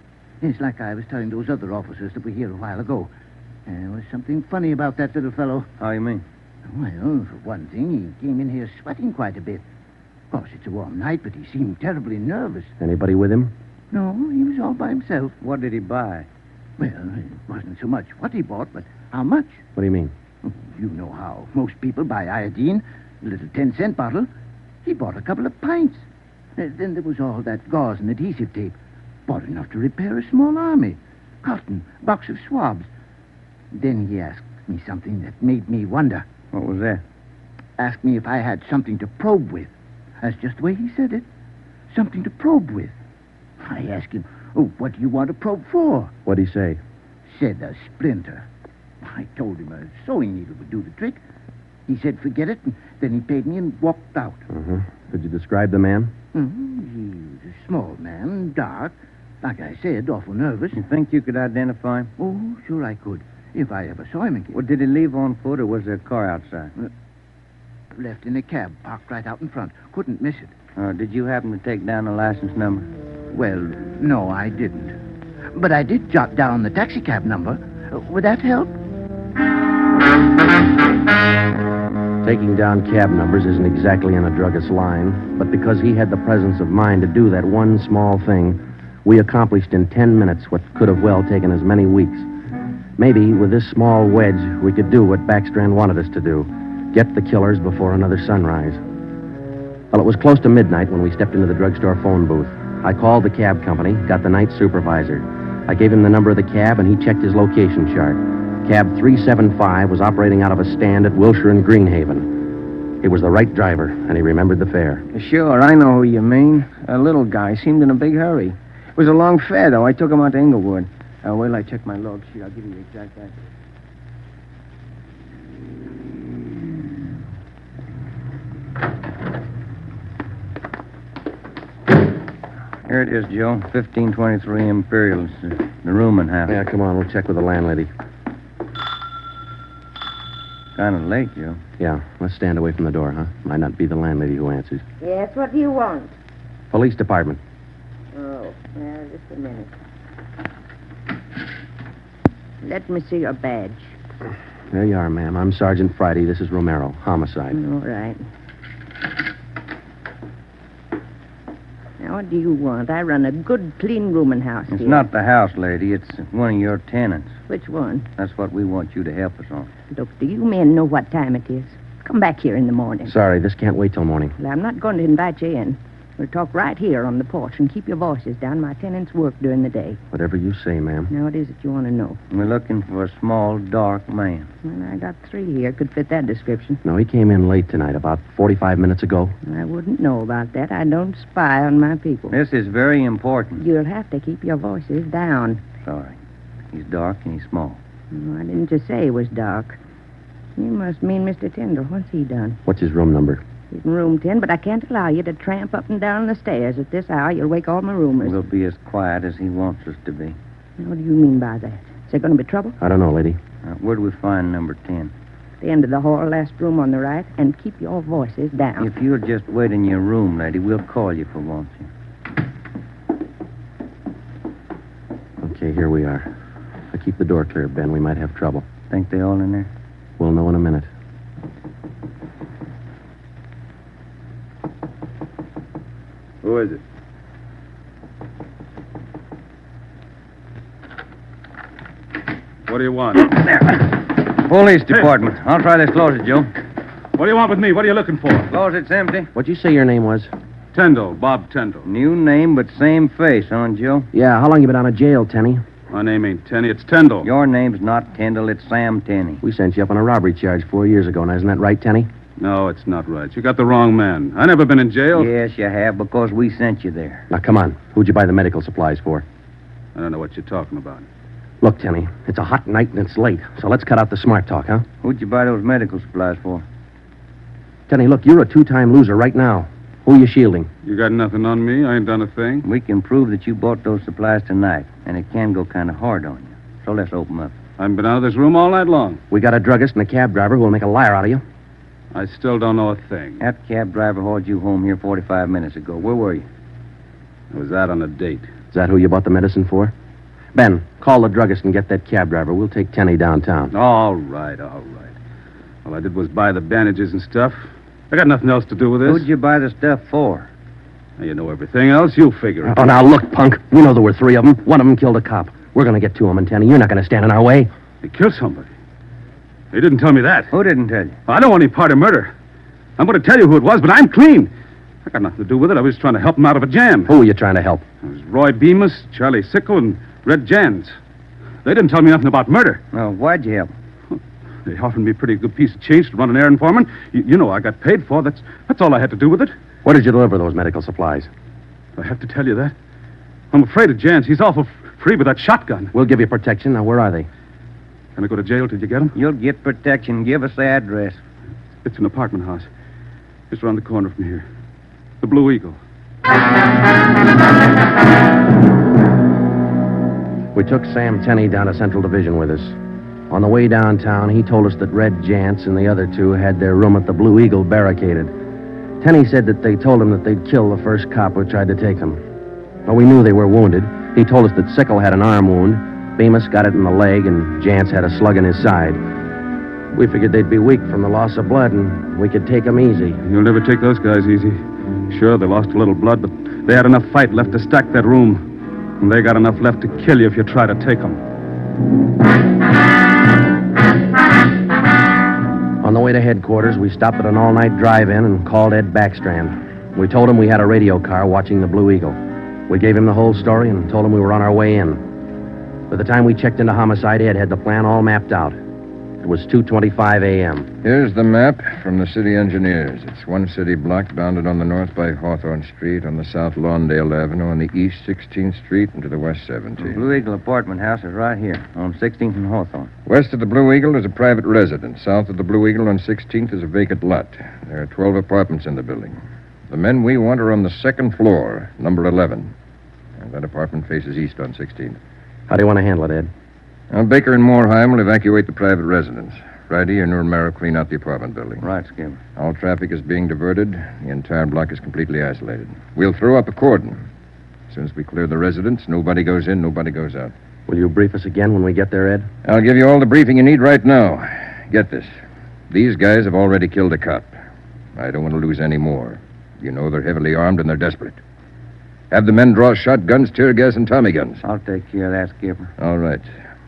It's like I was telling those other officers that were here a while ago. There was something funny about that little fellow. How you mean? Well, for one thing, he came in here sweating quite a bit. Of course, it's a warm night, but he seemed terribly nervous. Anybody with him? No, he was all by himself. What did he buy? Well, it wasn't so much what he bought, but how much. What do you mean? You know how most people buy iodine, a little 10 cent bottle. He bought a couple of pints. Uh, Then there was all that gauze and adhesive tape. Bought enough to repair a small army. Cotton, box of swabs. Then he asked me something that made me wonder. What was that? Asked me if I had something to probe with. That's just the way he said it. Something to probe with. I asked him, Oh, what do you want to probe for? What'd he say? Said a splinter. I told him a sewing needle would do the trick. He said, Forget it, and then he paid me and walked out. Uh-huh. Could you describe the man? Mhm. He was a small man, dark. Like I said, awful nervous. You think you could identify him? Oh, sure I could, if I ever saw him again. Well, did he leave on foot or was there a car outside? Left in a cab parked right out in front. Couldn't miss it. Uh, did you happen to take down the license number? Well, no, I didn't. But I did jot down the taxicab number. Uh, Would that help? Taking down cab numbers isn't exactly in a druggist's line, but because he had the presence of mind to do that one small thing, we accomplished in ten minutes what could have well taken as many weeks. Maybe with this small wedge, we could do what Backstrand wanted us to do get the killers before another sunrise. Well, it was close to midnight when we stepped into the drugstore phone booth. I called the cab company, got the night supervisor. I gave him the number of the cab, and he checked his location chart. Cab 375 was operating out of a stand at Wilshire and Greenhaven. It was the right driver, and he remembered the fare. Sure, I know who you mean. A little guy. Seemed in a big hurry. It was a long fare, though. I took him out to Inglewood. Uh, wait till I check my log sheet. I'll give you the exact address. Here it is, Joe. 1523 Imperial. It's uh, the- The room and house. Yeah, come on, we'll check with the landlady. Kind of late, Joe. Yeah, let's stand away from the door, huh? Might not be the landlady who answers. Yes, what do you want? Police department. Oh, well, just a minute. Let me see your badge. There you are, ma'am. I'm Sergeant Friday. This is Romero. Homicide. All right. Now, what do you want? I run a good, clean rooming house It's here. not the house, lady. It's one of your tenants. Which one? That's what we want you to help us on. Look, do you men know what time it is? Come back here in the morning. Sorry, this can't wait till morning. Well, I'm not going to invite you in. We'll talk right here on the porch and keep your voices down. My tenants work during the day. Whatever you say, ma'am. Now, what is it you want to know? We're looking for a small, dark man. Well, I got three here could fit that description. No, he came in late tonight, about 45 minutes ago. I wouldn't know about that. I don't spy on my people. This is very important. You'll have to keep your voices down. Sorry. He's dark and he's small. Why didn't you say it was dark? You must mean Mr. Tyndall. What's he done? What's his room number? He's in room 10, but I can't allow you to tramp up and down the stairs at this hour. You'll wake all my roomers. We'll be as quiet as he wants us to be. What do you mean by that? Is there going to be trouble? I don't know, lady. Uh, where do we find number 10? The end of the hall, last room on the right, and keep your voices down. If you'll just wait in your room, lady, we'll call you for once. Okay, here we are. If I keep the door clear, Ben, we might have trouble. Think they all in there? We'll know in a minute. Who is it? What do you want? Police department. I'll try this closet, Joe. What do you want with me? What are you looking for? Closet's empty. What'd you say your name was? Tyndall, Bob Tyndall. New name, but same face, huh, Joe? Yeah, how long you been out of jail, Tenny? My name ain't Tenny, it's Tyndall. Your name's not Tyndall, it's Sam Tenney. We sent you up on a robbery charge four years ago. Now, isn't that right, Tenny? No, it's not right. You got the wrong man. I never been in jail. Yes, you have, because we sent you there. Now, come on. Who'd you buy the medical supplies for? I don't know what you're talking about. Look, Tenny, it's a hot night and it's late, so let's cut out the smart talk, huh? Who'd you buy those medical supplies for? Tenny, look, you're a two time loser right now. Who are you shielding? You got nothing on me? I ain't done a thing. We can prove that you bought those supplies tonight, and it can go kind of hard on you. So let's open up. I haven't been out of this room all night long. We got a druggist and a cab driver who'll make a liar out of you. I still don't know a thing. That cab driver hauled you home here 45 minutes ago. Where were you? I was out on a date. Is that who you bought the medicine for? Ben, call the druggist and get that cab driver. We'll take Tenny downtown. All right, all right. All I did was buy the bandages and stuff. I got nothing else to do with this. Who'd you buy the stuff for? Now you know everything else. You figure it. Oh, now look, punk. We know there were three of them. One of them killed a cop. We're going to get to him, and Tenny, you're not going to stand in our way. They killed somebody. They didn't tell me that. Who didn't tell you? I don't want any part of murder. I'm going to tell you who it was, but I'm clean. I got nothing to do with it. I was just trying to help him out of a jam. Who were you trying to help? It was Roy Bemis, Charlie Sickle, and Red Jans. They didn't tell me nothing about murder. Well, why'd you help? They offered me a pretty good piece of change to run an errand for me. You, you know I got paid for. That's that's all I had to do with it. Where did you deliver those medical supplies? I have to tell you that. I'm afraid of Jans. He's awful f- free with that shotgun. We'll give you protection. Now, where are they? Can I go to jail till you get him? You'll get protection. Give us the address. It's an apartment house. Just around the corner from here. The Blue Eagle. We took Sam Tenney down to Central Division with us. On the way downtown, he told us that Red Jantz and the other two had their room at the Blue Eagle barricaded. Tenney said that they told him that they'd kill the first cop who tried to take them. But we knew they were wounded. He told us that Sickle had an arm wound, Bemis got it in the leg, and Jantz had a slug in his side. We figured they'd be weak from the loss of blood, and we could take them easy. You'll never take those guys easy. Sure, they lost a little blood, but they had enough fight left to stack that room. And they got enough left to kill you if you try to take them. On the way to headquarters, we stopped at an all night drive in and called Ed Backstrand. We told him we had a radio car watching the Blue Eagle. We gave him the whole story and told him we were on our way in. By the time we checked into homicide, Ed had the plan all mapped out. It was 2:25 a.m. Here's the map from the city engineers. It's one city block bounded on the north by Hawthorne Street, on the south Lawndale Avenue, on the east 16th Street, and to the west 17th. The Blue E- Eagle apartment house is right here on 16th and Hawthorne. West of the Blue Eagle is a private residence. South of the Blue Eagle on 16th is a vacant lot. There are 12 apartments in the building. The men we want are on the second floor, number 11. And that apartment faces east on 16th. How do you want to handle it, Ed? Now, Baker and Moorheim will evacuate the private residence. Friday, you and Romero clean out the apartment building. Right, Skipper. All traffic is being diverted. The entire block is completely isolated. We'll throw up a cordon. As soon as we clear the residence, nobody goes in, nobody goes out. Will you brief us again when we get there, Ed? I'll give you all the briefing you need right now. Get this. These guys have already killed a cop. I don't want to lose any more. You know they're heavily armed and they're desperate. Have the men draw shotguns, tear gas, and Tommy guns. I'll take care of that, Skipper. All right.